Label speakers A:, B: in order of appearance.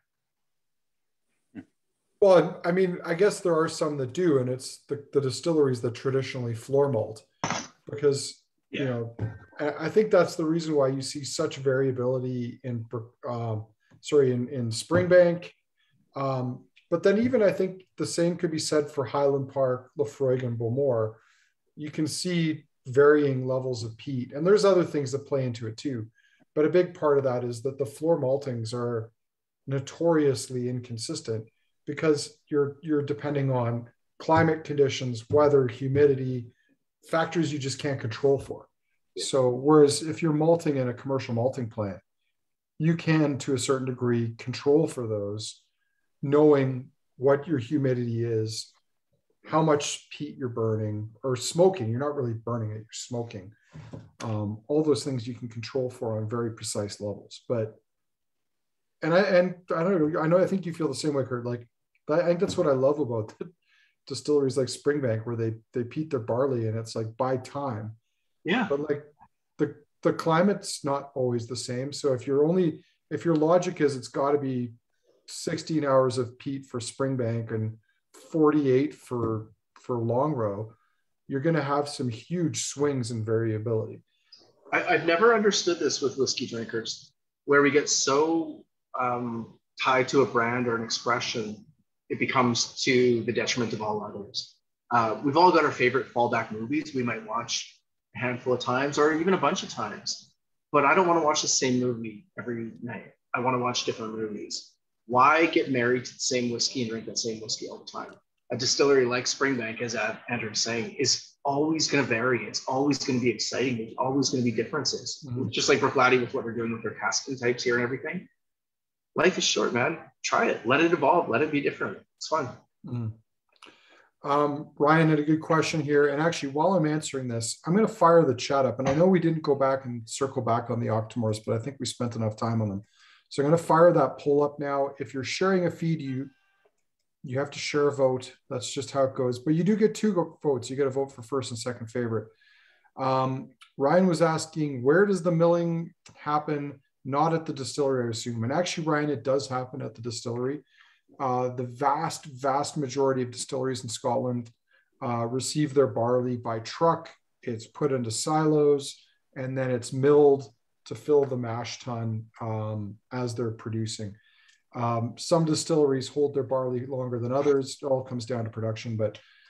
A: Well, I mean, I guess there are some that do, and it's the, the distilleries that traditionally floor malt, because yeah. you know, I think that's the reason why you see such variability in, um, sorry, in in Springbank, um, but then even I think the same could be said for Highland Park, Laphroaig, and Bowmore. You can see varying levels of peat, and there's other things that play into it too. But a big part of that is that the floor maltings are notoriously inconsistent because you're you're depending on climate conditions, weather, humidity, factors you just can't control for. So whereas if you're malting in a commercial malting plant, you can to a certain degree control for those knowing what your humidity is, how much peat you're burning or smoking. You're not really burning it, you're smoking. Um, all those things you can control for on very precise levels. But and I and I don't know, I know I think you feel the same way, Kurt. Like I think that's what I love about distilleries like Springbank, where they they peat their barley and it's like by time.
B: Yeah.
A: But like the the climate's not always the same. So if you're only if your logic is it's got to be 16 hours of peat for Springbank and 48 for for Longrow, you're going to have some huge swings in variability.
B: I, have never understood this with whiskey drinkers, where we get so um, tied to a brand or an expression, it becomes to the detriment of all others. Uh, we've all got our favorite fallback movies we might watch a handful of times or even a bunch of times, but I don't want to watch the same movie every night. I want to watch different movies. Why get married to the same whiskey and drink that same whiskey all the time? A distillery like Springbank, as Andrew was saying, is always going to vary. It's always going to be exciting. There's always going to be differences. Mm-hmm. Just like Bruichladdich with what we're doing with their cask types here and everything. Life is short, man. Try it. Let it evolve. Let it be different. It's fun.
A: Mm-hmm. Um, Ryan had a good question here. And actually, while I'm answering this, I'm going to fire the chat up. And I know we didn't go back and circle back on the Octomores, but I think we spent enough time on them. So I'm going to fire that poll up now. If you're sharing a feed, you you have to share a vote. That's just how it goes. But you do get two votes. You get a vote for first and second favorite. Um, Ryan was asking, where does the milling happen? Not at the distillery, I assume. And actually, Ryan, it does happen at the distillery. Uh, the vast, vast majority of distilleries in Scotland uh, receive their barley by truck. It's put into silos and then it's milled to fill the mash tun um, as they're producing. Um, some distilleries hold their barley longer than others. It all comes down to production, but